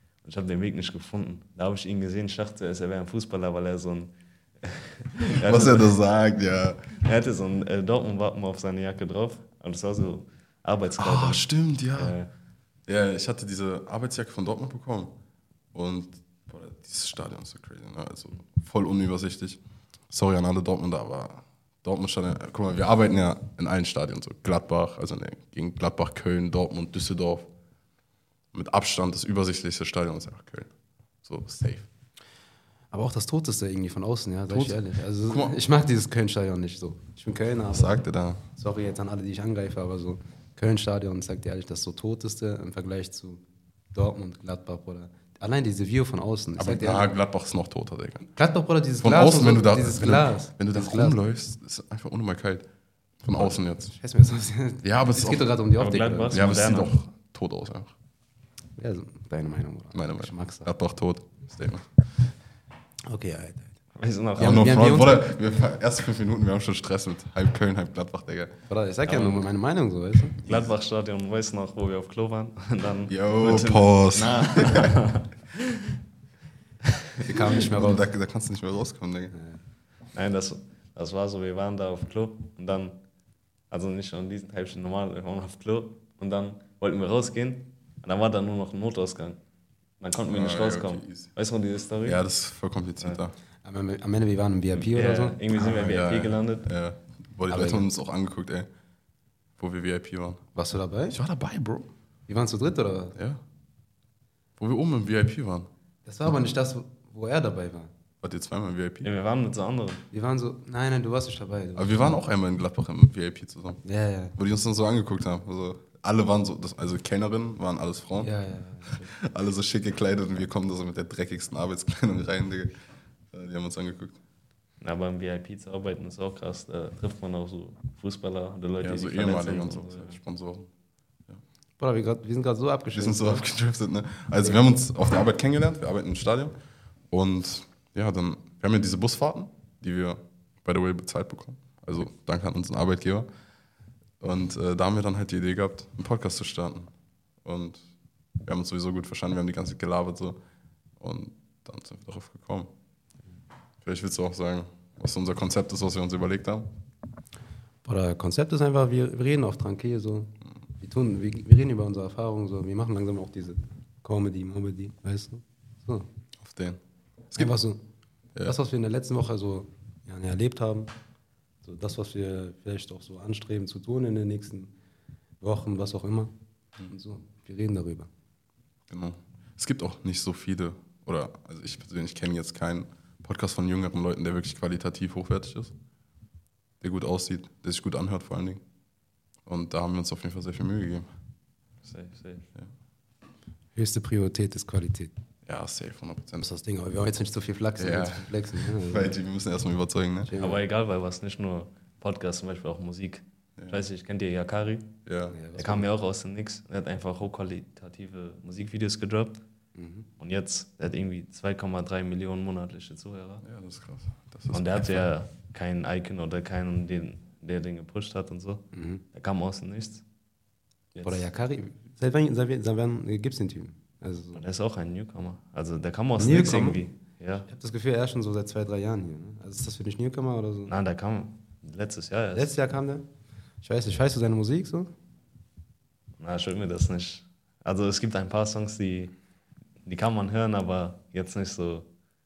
Und ich habe den Weg nicht gefunden. Da habe ich ihn gesehen. Ich dachte zuerst, er wäre ein Fußballer, weil er so ein... er, Was hatte, er da sagt, ja. er hatte so ein äh, Dortmund-Wappen auf seine Jacke drauf. Und das war so Ah, Arbeitskleidung. stimmt, ja. Äh, Ja, ich hatte diese Arbeitsjacke von Dortmund bekommen. Und boah, dieses Stadion ist so crazy, ne? Also voll unübersichtlich. Sorry an alle Dortmunder, aber Dortmund-Stadion, äh, guck mal, wir arbeiten ja in allen Stadien, so Gladbach, also ne, gegen Gladbach, Köln, Dortmund, Düsseldorf. Mit Abstand das übersichtlichste Stadion ist einfach Köln. So, safe. Aber auch das Toteste irgendwie von außen, ja, sag ich Tot- ehrlich. Also, Guck mal. ich mag dieses Köln-Stadion nicht so. Ich bin Kölner, Was aber sagt er da? sorry jetzt an alle, die ich angreife, aber so Köln-Stadion, sagt dir ehrlich, das so Toteste im Vergleich zu Dortmund, Gladbach oder. Allein diese View von außen. Ich Aber sag dir na, ehrlich, Gladbach ist noch toter, Digga. Gladbach oder dieses Von Glas. und außen, wenn du da, Dieses wenn Glas. du, wenn du da Dieses Glas. rumläufst, ist einfach unnormal kalt. Von außen jetzt. Scheiß mir, das ist- Ja, aber es es ist geht auch- doch gerade um die Aber Optik. Gladbach- oder? Ja, aber es sieht moderner. doch tot aus einfach. Ja, also, deine Meinung, oder? Meine Meinung. Geschmackssache. Gladbach tot. Statement. Okay, Alter. weißt du noch, Ja, nur wir haben Frauen. wir Bruder, wir fahren erst fünf Minuten, wir haben schon Stress mit halb Köln, halb Gladbach, Digga. Oder ich sag ja nur meine Meinung so, weißt du? Gladbach-Stadion, weißt du noch, wo wir auf Klo waren? Und dann Yo, mit dem- Pause. Wir kamen nicht mehr raus. Da, da kannst du nicht mehr rauskommen, Digga. Nein, das, das war so, wir waren da auf Klo und dann, also nicht an diesen Halbstunden normal, wir waren auf Klo und dann wollten wir rausgehen und dann war da nur noch ein Notausgang. Dann konnten wir Ah, nicht ja, rauskommen. okay, easy. weißt du noch diese Story? Ja, das ist voll kompliziert da. Am Ende, am Ende, wir waren im VIP Ja, oder so. Irgendwie sind wir im Ah, ja, VIP gelandet. Ja. Boah, die Aber Leute egal. haben uns auch angeguckt, ey. Wo wir VIP waren. Warst du dabei? Ich war dabei, Bro. Wir waren zu dritt oder was? Ja. Wo wir oben im VIP waren. Das war aber nicht das, wo er dabei war. Wart ihr zweimal im VIP? Ja, wir waren mit so anderen. Wir waren so, nein, nein, du warst nicht dabei. Aber wir waren auch einmal in Gladbach im VIP zusammen. Ja, ja. Wo die uns dann so angeguckt haben. Also, alle waren so, das, also Kellnerinnen waren alles Frauen. Ja, ja, ja. Alle so schick gekleidet und wir kommen da so mit der dreckigsten Arbeitskleidung rein, Digga. Äh, Die haben uns angeguckt. Aber im VIP zu arbeiten ist auch krass. Da trifft man auch so Fußballer oder Leute, Ja, so die verletzt ehemalige sind und so. Ja. Sponsoren. Bruder, wir, grad, wir sind gerade so Wir sind abgeschlossen. so abgedriftet, ne? Also, wir haben uns auf der Arbeit kennengelernt, wir arbeiten im Stadion. Und ja, dann, wir haben ja diese Busfahrten, die wir, by the way, bezahlt bekommen. Also, danke an unseren Arbeitgeber. Und äh, da haben wir dann halt die Idee gehabt, einen Podcast zu starten. Und wir haben uns sowieso gut verstanden, wir haben die ganze Zeit gelabert so. Und dann sind wir darauf gekommen. Vielleicht willst du auch sagen, was unser Konzept ist, was wir uns überlegt haben. Bruder, Konzept ist einfach, wir, wir reden auf Tranquil so. Wir, tun, wir, wir reden über unsere Erfahrungen so. Wir machen langsam auch diese Comedy, Comedy, weißt du? So. Auf den. Es Es gibt gibt was so. Ja. Das, was wir in der letzten Woche so ja, ne, erlebt haben, so das, was wir vielleicht auch so anstreben zu tun in den nächsten Wochen, was auch immer. Und so, wir reden darüber. Genau. Es gibt auch nicht so viele, oder also ich persönlich kenne jetzt keinen Podcast von jüngeren Leuten, der wirklich qualitativ hochwertig ist, der gut aussieht, der sich gut anhört vor allen Dingen. Und da haben wir uns auf jeden Fall sehr viel Mühe gegeben. Safe, safe. Höchste Priorität ist Qualität. Ja, safe, Das 100%. ist das Ding, aber wir wollen jetzt nicht zu viel flachsen. Ja. jetzt Flexen, ne? Weil die, wir müssen erstmal überzeugen, ne? Ja. Aber egal, weil was, nicht nur Podcast, zum Beispiel auch Musik. Ich weiß nicht, kennt ihr Yakari? Ja. Ja, Er kam ja auch aus dem Nix. Er hat einfach hochqualitative Musikvideos gedroppt. Mhm, Und jetzt, er hat irgendwie 2,3 Millionen monatliche Zuhörer. Ja, das ist krass. Das ist und der hatte einfach- ja keinen Icon oder keinen, den, der den gepusht hat und so. Er kam aus dem Nichts. Jetzt. mhm. Oder Yakari, seit wann, seit, wann- seit wann gibt es den Typen? Also, so. Und ich er ist auch ein Newcomer. Also der kam aus dem Nix Newcomer? irgendwie. Ja. habe das Gefühl, er ist schon so seit zwei, drei Jahren hier. Ne? Also ist das für dich Newcomer oder so? Nein, der kam letztes Jahr erst. Letztes Jahr kam der. Ich weiß nicht, weißt du seine Musik so? Na, ich will mir das nicht. Also es gibt ein paar Songs, die, die kann man hören, aber jetzt nicht so.